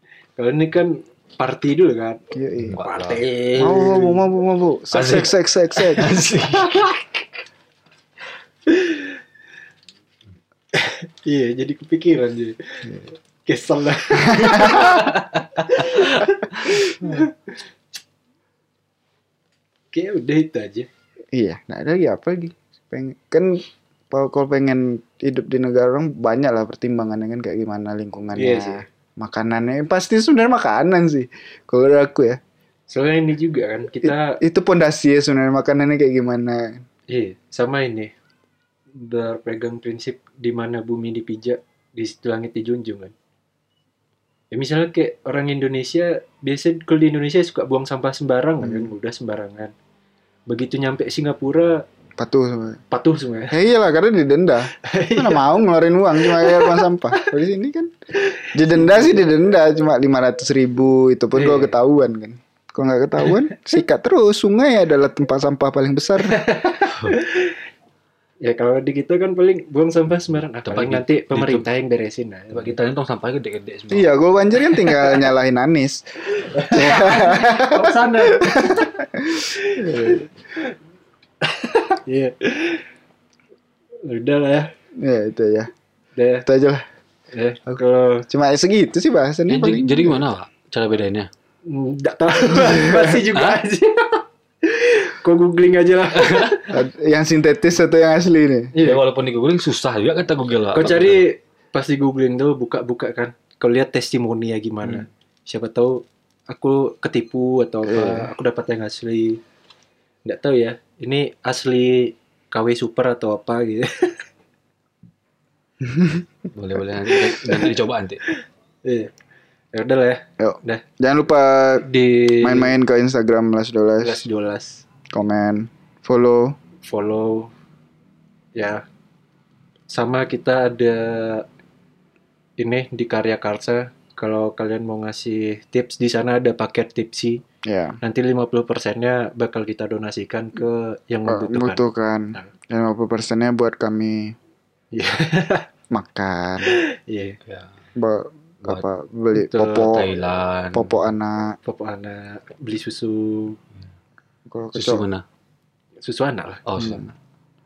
Kalau ini kan party dulu kan. Iya, iya. Wah, Party. Mau Oh, mau mau mau mau. Sek sek sek sek sek. Asik. Iya, jadi kepikiran jadi. Kesel lah. Kayak udah itu aja. Iya, nah ada lagi apa lagi? Pengen kan kalau kalau pengen hidup di negara orang banyak lah pertimbangannya kan kayak gimana lingkungannya, Iya sih. makanannya. Pasti sebenarnya makanan sih. Kalau dari aku ya, Soalnya ini juga kan kita itu pondasi ya sebenarnya makanannya kayak gimana. iya, sama ini berpegang prinsip di mana bumi dipijak di situ langit dijunjung kan. Ya misalnya kayak orang Indonesia biasa kalau di Indonesia suka buang sampah sembarangan kan, udah sembarangan. Begitu nyampe Singapura Patuh sama. patuh semua. Ya iyalah karena didenda. Mana mau ngeluarin uang cuma kayak buang sampah. Kalau di sini kan didenda sih didenda cuma 500 ribu itu pun kalau Iya. ketahuan kan. Kalau nggak ketahuan sikat terus. Sungai adalah tempat sampah paling besar. Ya kalau di kita kan paling buang sampah sembarangan. Tempat Paling di- nanti di- pemerintah yang beresin nah, lah. Coba kita nonton sampahnya gede-gede semua. Iya, gue banjir kan tinggal nyalahin Anis. ke sana. Iya. Udah lah ya. ya itu ya. Udah. Itu aja lah. Ya. Kalau Cuma segitu sih bahasannya Eh, jadi, paling. jadi gimana Wak? Cara bedainnya? nggak tahu masih juga aja. Kau googling aja lah. yang sintetis atau yang asli nih? Ya, Iya. walaupun diguling susah juga kata Google lah. Kau cari pas di googling tuh buka-buka kan. Kau lihat testimoni ya gimana. Siapa tahu aku ketipu atau apa. Iya. Aku dapat yang asli. Nggak tahu ya. Ini asli KW Super atau apa gitu. boleh boleh nanti, nanti dicoba nanti. Iya. ya udah lah ya. Jangan lupa Di Iya. main-main ke Instagram Las Dolas, 12 komen, follow. follow ya sama kita ada ini di karya karsa kalau kalian mau ngasih tips di sana ada paket tipsi Ya, nanti 50%-nya bakal kita donasikan ke yang eh, membutuhkan membutuhkan. Nah. Dan 50 persennya buat kami Iya. makan, iya Ya. buat Buat apa beli Betul, popok, Thailand. popok anak. pop anak beli susu Kalau Susu kecoa- mana? susu anak lah Oh, susu. Hmm.